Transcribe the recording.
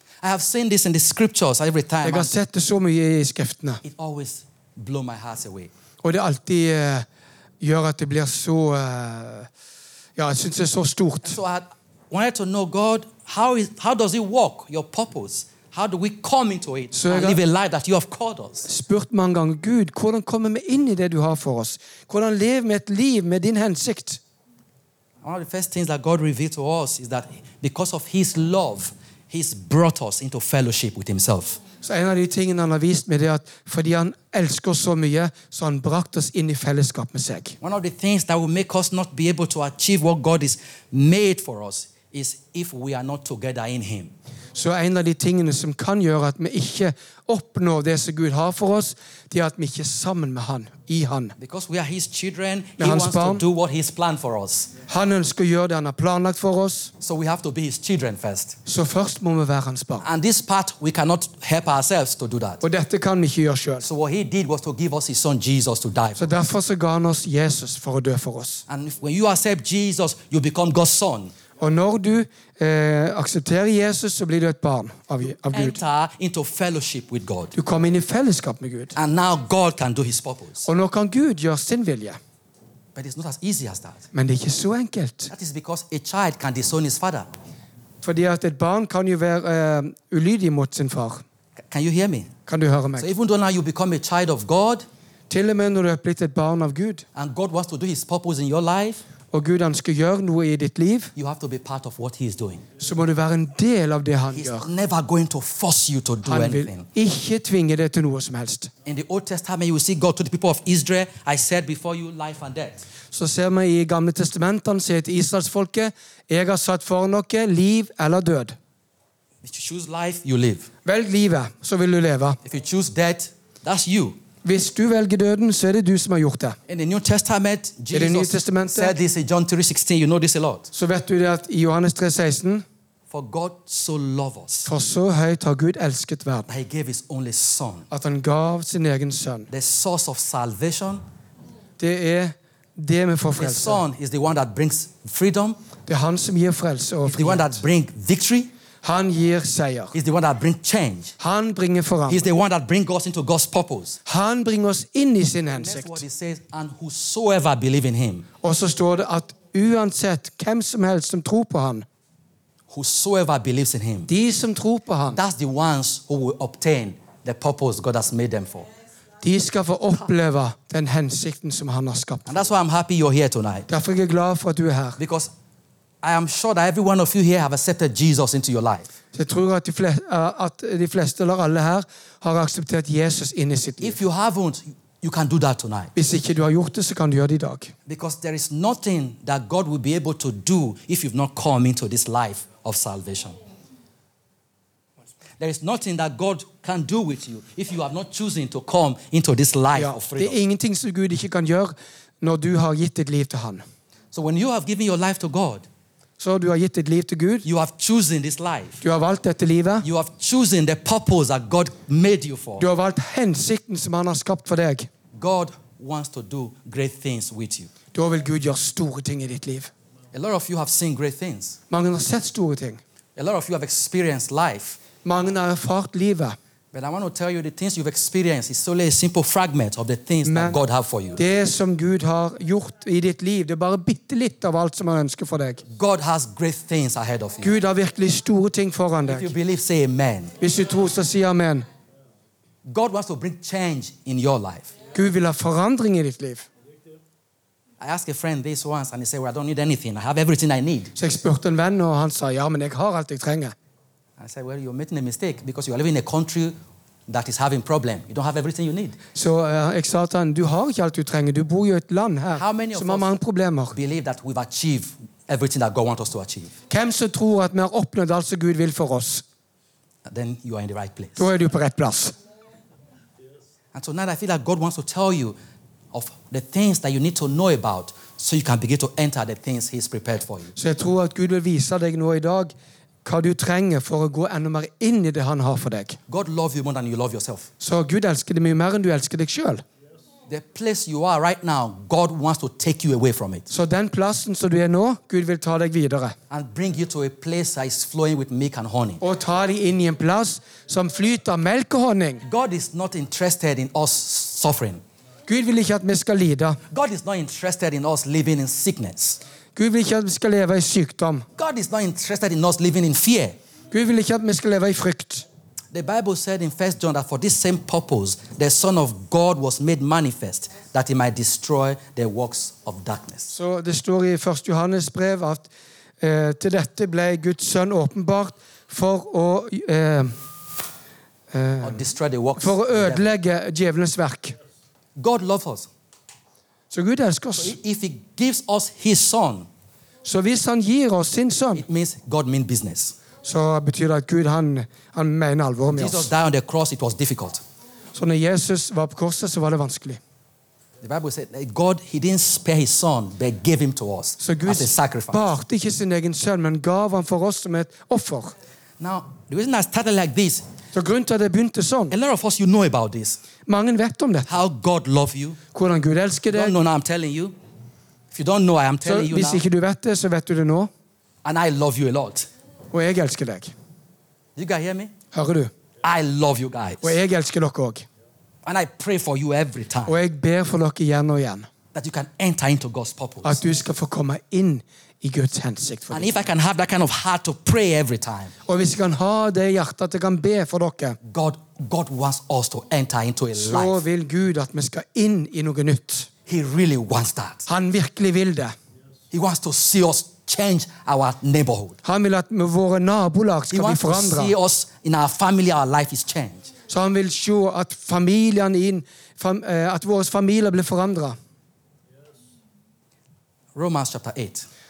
I have seen this in the scriptures every time. Jeg har and sett det så mye i Skriftene, It always blow my heart away. og det alltid eh, gjør at det blir så eh, Ja, jeg syns det er så stort. So I wanted to know, God, how, is, how does it work, your purpose? How do we come into it So I and got- live a life that you have called us? spurt mange ganger Gud, hvordan kommer vi inn i det du har for oss? Hvordan lever vi et liv med din hensikt? One of the first things that God revealed to us is that because of His love, He's brought us into fellowship with Himself. Så En av de tingene han har vist meg, det er at fordi han elsker oss så mye, så har han brakt oss inn i fellesskap med seg. One of the things that will make us not be able to achieve what God is made for us is if we are not together in Him. så er en av de tingene som kan gjøre at vi ikke oppnår det som Gud har for oss, det er at vi ikke er sammen med Han, i Han. Because we are His children, He Hans wants barn. to do what He's planned for us. Han ønsker å gjøre det han har planlagt for oss, So we have to be His children first. så først må vi være hans barn. And this part, we cannot help ourselves to do that. Og dette kan vi ikke gjøre sjøl. So what He did was to give us His Son Jesus to die Så for. derfor så ga han oss Jesus for å dø for oss. And if, when you accept Jesus, you become God's Son. Og når du eh, aksepterer Jesus, så blir du et barn av, av Gud. Enter into fellowship with God. Du kommer inn i fellesskap med Gud. And now God can do His purpose. Og nå kan Gud gjøre sin vilje. But it's not as easy as that. Men det er ikke så enkelt. That is because a child can disown his father. Fordi at et barn kan jo være eh, ulydig mot sin far. C- Can you hear me? Kan du høre So meg? even though now you become a child of God Til og med når du er blitt et barn av Gud, and God wants to do His purpose in your life, og Gud ønsker å gjøre noe i ditt liv, you have to be part of what He is doing. så må du være en del av det han He's gjør. never going to force you to do Han vil anything. ikke tvinge deg til noe som helst. In the Old Testament, you will see God to the people of Israel, I said before you, life and death. Så ser vi i Gamle testamentet han sier til israelsfolket Jeg har satt foran dere liv eller død. If you choose life, you live. Velg livet, så vil du leve. If you choose death, that's you. Hvis du velger døden, så er det du som har gjort det. In the New Testament, the New Jesus Testament, said this in John 3:16. You know this a lot. Så vet du det at i Johannes 3, 16 For God so loved us For så høyt har Gud elsket verden, that He gave His only Son, at han gav sin egen sønn. the source of salvation. Det er det vi får The frelse. Son is the one that brings freedom. Det er han som gir frelse og He's the one frihet. that brings victory. Han gir seier. He's the one that brings change. Han bringer He's forandring. the one that brings us into God's purpose. Han bringer oss inn i sin That's what hensikt. he says. And whosoever believe in him, Og så står det at uansett hvem som helst som tror på han, whosoever believes in him, de som tror på han, that's the ones who will obtain the purpose God has made them for. de skal få oppleve den hensikten som han har skapt. And that's why I'm happy you're here tonight. Derfor er jeg glad for at du er her. Because I am sure that every one of you here have accepted Jesus into your life. Så Jeg tror at de, fleste, at de fleste eller alle her har akseptert Jesus inn i sitt liv. If you haven't, you can do that tonight. Hvis ikke du har gjort det, så kan du gjøre det i dag. Because there is nothing that God will be able to do if you've not come into this life of salvation. There is nothing that God can do with you if you have not chosen to come into this life Ja, of det er freedom. ingenting som Gud ikke kan gjøre når du har gitt ditt liv til han. So when you have given your life to God, Så du har gitt ditt liv til Gud. you have chosen this life. Du har valgt dette livet. You have chosen the purpose that God made you for. Du har valgt hensikten som han har skapt for deg. God wants to do great things with you. Da vil Gud gjøre store ting i ditt liv. A lot of you have seen great things. Mange har sett store ting. A lot of you have experienced life. Mange har erfart livet. But I want to tell you the things you've experienced is solely a simple fragment of the things Men that God have for you. det som Gud har gjort i ditt liv, det er bare bitte litt av alt som han ønsker for deg. God has great things ahead of you. Gud har virkelig store ting foran If you deg. believe, say amen. Hvis du tror, så si amen. God wants to bring change in your life. Gud vil ha forandring i ditt liv. I asked a friend this once and he said, Well, I don't need anything. I have everything I need. Så jeg spurte en venn, og han sa ja, men jeg har alt jeg trenger. I said, Well, you're making a mistake because you're living in a country that is having problem. You don't have everything you need. Så eh, jeg sa til han, du har ikke alt du trenger. Du bor jo i et land her How many of som har us- mange problemer. Believe that we've achieved everything that God wants us to achieve. Hvem som tror at vi har oppnådd alt som Gud vil for oss? Then you are in the right place. Da er du på rett plass. And so now I feel that God wants to tell you of the things that you need to know about so you can begin to enter the things He's prepared for you. Så jeg tror at Gud vil vise deg nå i dag hva du trenger for å gå enda mer inn i det han har for deg. God loves you more than you love yourself. Så Gud elsker deg mye mer enn du elsker deg sjøl. The place you are right now, God wants to take you away from it Så den plassen som du er nå, Gud vil ta deg videre. and bring you to a place that is flowing with milk and honey. Og ta deg inn i en plass som flyter av melk og honning. God is not interested in us suffering. Gud vil ikke at vi skal lide. God is not interested in us living in sickness. Gud vil ikke at vi skal leve i sykdom. God is not interested in us living in fear. Gud vil ikke at vi skal leve i frykt. The Bible said in 1 John that for this same purpose, the Son of God was made manifest that he might destroy the works of darkness. Så det står i 1. Johannes brev at eh, til dette ble Guds sønn åpenbart for å eh, or destroy the works. For of å the devil. ødelegge djevelens verk. God loves us. Så Gud elsker oss. If He gives us His Son, Så hvis Han gir oss sin sønn, it means God means business. så betyr det at Gud han, han mener alvor med Jesus oss. died on the cross, it was difficult. Så når Jesus var på korset, så var det vanskelig. The Bible said that God, He didn't spare His Son, but gave Him to us Så Gud as a sacrifice. sparte ikke sin egen sønn, men gav han for oss som et offer. Now, the reason I started like this, Så grunnen til at det begynte sånn, a lot of us, you know about this. mange vet om dette. How God loved you. Hvordan Gud elsker You don't deg. know now, I'm telling you. If you don't know, I am Så telling you hvis now. ikke du vet det, så vet du det nå. And I love you a lot. Og jeg elsker deg. You guys hear me? Hører du? I love you guys. Og jeg elsker dere òg. And I pray for you every time Og jeg ber for dere igjen og igjen. that you can enter into God's At purpose. du skal få komme inn i Guds hensikt for And deg. if I can have that kind of heart to pray every time, Og hvis jeg kan ha det i hjertet at jeg kan be for dere, God, God wants us to enter into a så life. vil Gud at vi skal inn i noe nytt. He really wants that. Han virkelig vil det. He wants to see us change our neighborhood. Han vil at med våre nabolag He skal bli wants to forandra. see us in our family, our life is changed. Så han vil se at familien inn, fam, eh, at våre familier blir forandra. Romans chapter 8.